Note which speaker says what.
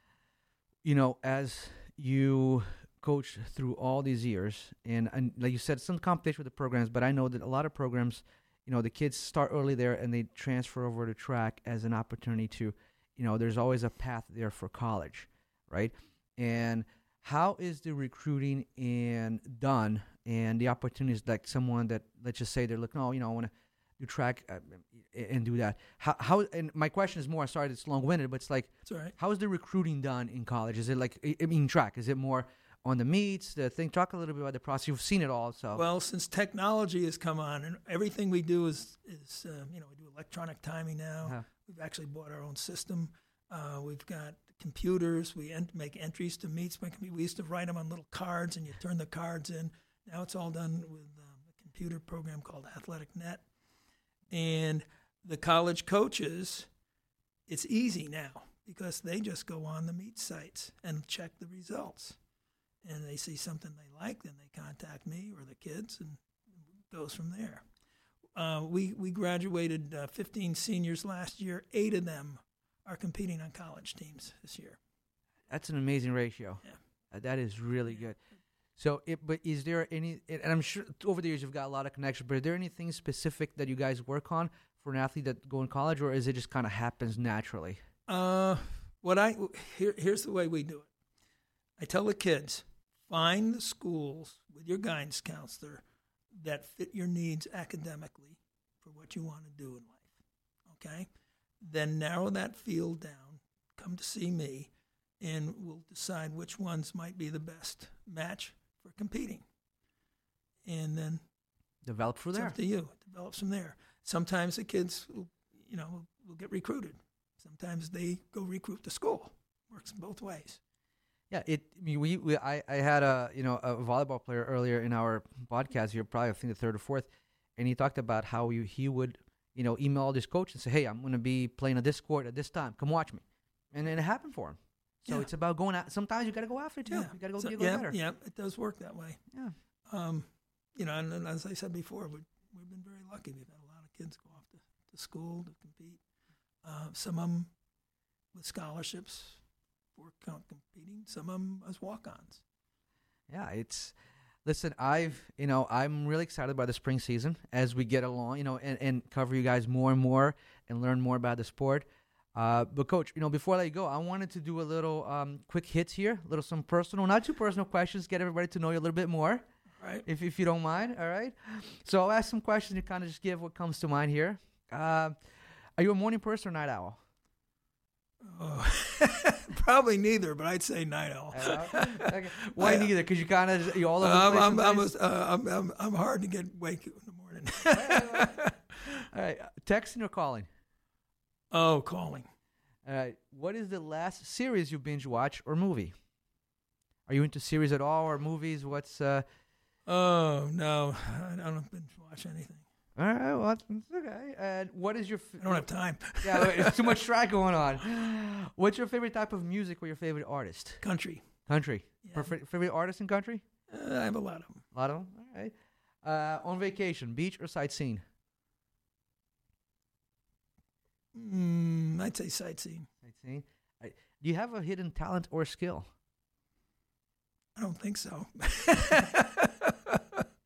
Speaker 1: you know, as you coach through all these years, and, and like you said, some competition with the programs, but I know that a lot of programs, you know, the kids start early there and they transfer over to track as an opportunity to you know there's always a path there for college right? And how is the recruiting and done and the opportunities like someone that let's just say they're looking oh you know i want to do track uh, and do that. How, how and my question is more sorry it's long-winded but it's like
Speaker 2: it's right.
Speaker 1: how is the recruiting done in college? Is it like i I mean track is it more on the meets the thing talk a little bit about the process you've seen it all so
Speaker 2: Well, since technology has come on and everything we do is is uh, you know we do electronic timing now.
Speaker 1: Uh-huh.
Speaker 2: We've actually bought our own system. Uh, we've got computers. We en- make entries to meets. We used to write them on little cards, and you turn the cards in. Now it's all done with um, a computer program called Athletic Net. And the college coaches, it's easy now because they just go on the meet sites and check the results. And they see something they like, then they contact me or the kids, and it goes from there. Uh, we we graduated uh, 15 seniors last year. Eight of them are competing on college teams this year.
Speaker 1: That's an amazing ratio.
Speaker 2: Yeah.
Speaker 1: Uh, that is really good. So, it, but is there any? And I'm sure over the years you've got a lot of connections. But is there anything specific that you guys work on for an athlete that go in college, or is it just kind of happens naturally?
Speaker 2: Uh, what I here, here's the way we do it. I tell the kids, find the schools with your guidance counselor that fit your needs academically for what you want to do in life. Okay, then narrow that field down. Come to see me, and we'll decide which ones might be the best match for competing. And then
Speaker 1: Develop
Speaker 2: it's
Speaker 1: there.
Speaker 2: up to you. Develops from there. Sometimes the kids, will, you know, will, will get recruited. Sometimes they go recruit the school. Works both ways.
Speaker 1: Yeah, it. I mean, we, we I, I had a you know a volleyball player earlier in our podcast here, probably I think the third or fourth, and he talked about how you, he would you know email all his coach and say, hey, I'm going to be playing at this court at this time. Come watch me, and then it happened for him. So
Speaker 2: Yeah.
Speaker 1: it's about going out. Sometimes you got to go after it too. You got to go
Speaker 2: So,
Speaker 1: get
Speaker 2: yeah,
Speaker 1: better.
Speaker 2: yeah, it does work that way.
Speaker 1: Yeah.
Speaker 2: Um, you know, and, and as I said before, we, we've been very lucky. We've had a lot of kids go off to, to school to compete. Uh, some of them with scholarships for competing. Some of them as walk-ons.
Speaker 1: Yeah, it's listen, I've you know, I'm really excited about the spring season as we get along, you know, and, and cover you guys more and more and learn more about the sport. Uh, but coach, you know, before I let you go, I wanted to do a little um, quick hits here, a little some personal, not too personal questions, get everybody to know you a little bit more,
Speaker 2: Right.
Speaker 1: if if you don't mind. All right. So I'll ask some questions. You kind of just give what comes to mind here. Uh, are you a morning person or night owl?
Speaker 2: Oh, probably neither, but I'd say night owl.
Speaker 1: okay. Why
Speaker 2: I-
Speaker 1: neither? Because you kind of you all over the
Speaker 2: I'm, I'm, I'm, a, uh, I'm, I'm, I'm hard to get wake in the morning.
Speaker 1: All right, uh, texting or calling?
Speaker 2: oh, calling.
Speaker 1: All right. What is the last series you binge watch or movie? Are you into series at all or movies? What's uh?
Speaker 2: Oh no, I don't binge watch anything.
Speaker 1: All right. Well, that's okay. And what is your? F-
Speaker 2: I don't have time.
Speaker 1: Yeah, wait, it's too much track going on. What's your favorite type of music or your favorite artist?
Speaker 2: Country.
Speaker 1: Country.
Speaker 2: Yeah.
Speaker 1: Prefer- favorite artist in country?
Speaker 2: Uh, I have a lot of them.
Speaker 1: A lot of them. All right. Uh, on vacation, beach or sightseeing?
Speaker 2: Mm, I'd say sightseeing.
Speaker 1: Sightseeing. Right. Do you have a hidden talent or skill?
Speaker 2: I don't think so.